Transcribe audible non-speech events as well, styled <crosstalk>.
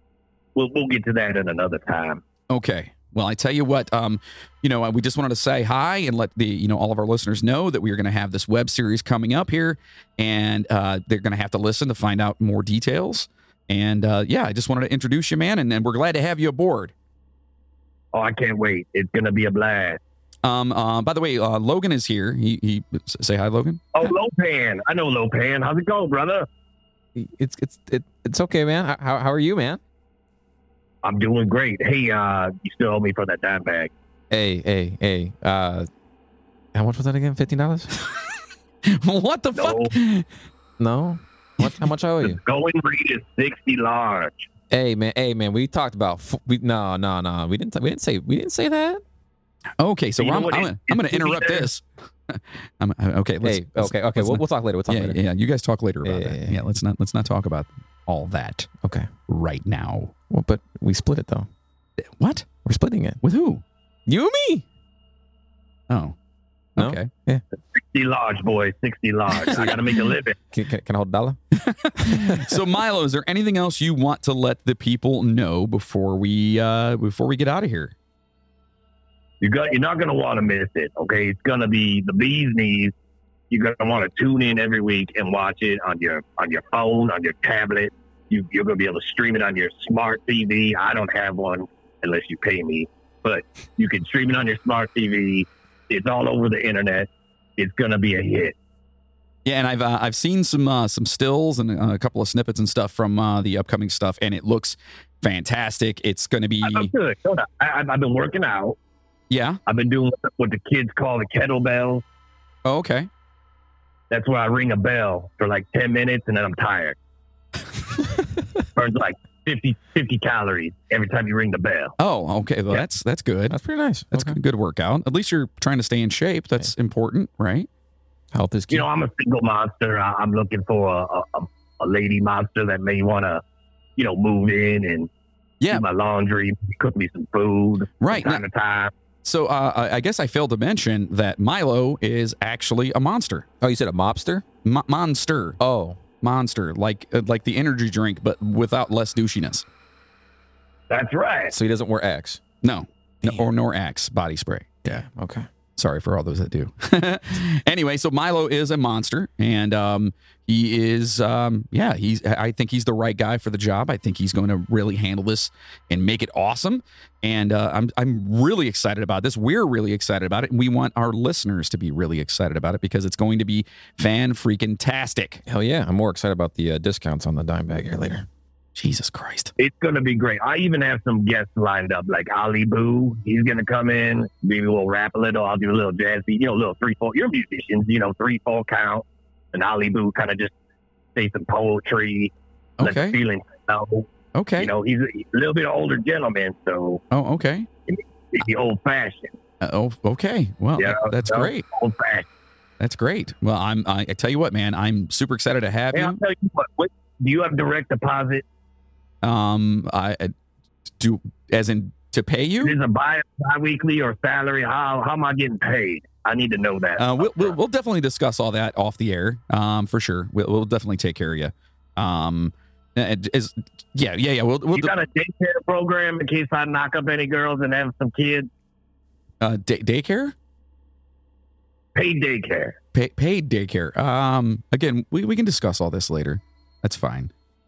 we'll, we'll get to that in another time. Okay. Well, I tell you what, um, you know, we just wanted to say hi and let the you know all of our listeners know that we are going to have this web series coming up here, and uh, they're going to have to listen to find out more details. And uh, yeah, I just wanted to introduce you, man, and, and we're glad to have you aboard. Oh, I can't wait. It's going to be a blast. Um, uh, by the way, uh, Logan is here. He, he say hi, Logan. <laughs> Oh, Lopan. I know Lopan. How's it going, brother? It's it's it, it's okay, man. How, how are you, man? I'm doing great. Hey, uh, you still owe me for that dime bag. Hey, hey, hey. Uh, how much was that again? Fifteen <laughs> dollars? what the No. fuck? No. What? How much I Oh, owe you? Going rate is 60 large. Hey, man. Hey, man. We talked about. F- we no, no, no. We didn't. we didn't say. We didn't say that. Okay, so You know I'm, what? I'm, It- gonna- I'm going to it's really interrupt there. this. <laughs> I'm, I- okay, let's, hey. let's- okay. Okay. let's We'll, not- we'll talk later. We'll talk yeah, later. yeah, you guys talk later about Yeah, that. yeah, Yeah, yeah. let's not let's not talk about all that Okay. right now. Well, but we split it though. What? We're splitting it. With who? You and me. Oh, No? okay. 60 large, boy. 60 large. I got to make a living. Can, can, can I hold a <laughs> dollar? <laughs> so Milo, is there anything else you want to let the people know before we uh before we get out of here? You got you're not gonna want to miss it. Okay, it's gonna be the bees knees. You're gonna want to tune in every week and watch it on your on your phone, on your tablet. You you're gonna be able to stream it on your smart TV. I don't have one unless you pay me, but you can stream it on your smart TV. It's all over the internet. It's gonna be a hit. Yeah, and I've uh, I've seen some uh, some stills and uh, a couple of snippets and stuff from uh, the upcoming stuff, and it looks fantastic. It's going to be I'm good. don't I? I, I've been working out. yeah. I've been doing what the kids call the kettlebell. Oh, okay. That's where I ring a bell for like 10 minutes and then <laughs> I'm tired. Burns like 50, 50 calories every time you ring the bell. Oh, okay. Well, Yeah. that's that's good. That's pretty nice. That's a good workout. At least you're trying to stay in shape. That's important, right? Health is key. You know, I'm a single monster. I, I'm looking for a, a, a- a lady monster that may want to, you know, move in and Yeah. do my laundry, cook me some food Right. from time to time. So uh, I- I guess I failed to mention that Milo is actually a monster. oh, you said a mobster? Mo- monster, Oh, monster, like uh, like the energy drink, but without less douchiness. That's right. so he doesn't wear X. No, no or nor Axe body spray. Yeah. Okay. Sorry for all those that do. <laughs> anyway, so Milo is a monster, and um, he is, um, yeah, he's. I think he's the right guy for the job. I think he's going to really handle this and make it awesome. And uh, I'm, I'm really excited about this. We're really excited about it, and we want our listeners to be really excited about it because it's going to be fan freaking tastic. Hell yeah. I'm more excited about the uh, discounts on the dime bag here later. Jesus Christ! It's going to be great. I even have some guests lined up, like Ali Boo. He's going to come in. Maybe we'll rap a little. I'll do a little jazz beat, you know, a little three, four. You're musicians, you know, three, four count. And Ali Boo kind of just say some poetry, let the Okay. feeling know. Okay. You know, he's a, he's a little bit older gentleman, so Oh, okay. he's old fashioned, Uh, oh, okay. Well, Yeah, that- that's no. great. old fashioned. That's great. Well, I'm. I, I tell you what, man, I'm super excited to have Hey, I'll you. tell you what, what. Do you have direct deposit? Um, I I- do as in to pay you. Is it bi weekly or salary? How how am I getting paid? I need to know that. Uh, we'll, we'll we'll definitely discuss all that off the air. Um, for sure. We'll, we'll definitely take care of you. Um, and is yeah, yeah, yeah. We'll we'll you got a daycare program in case I knock up any girls and have some kids? uh, day, daycare. Paid daycare. Pay, paid daycare. Um, again, we, we can discuss all this later. That's fine.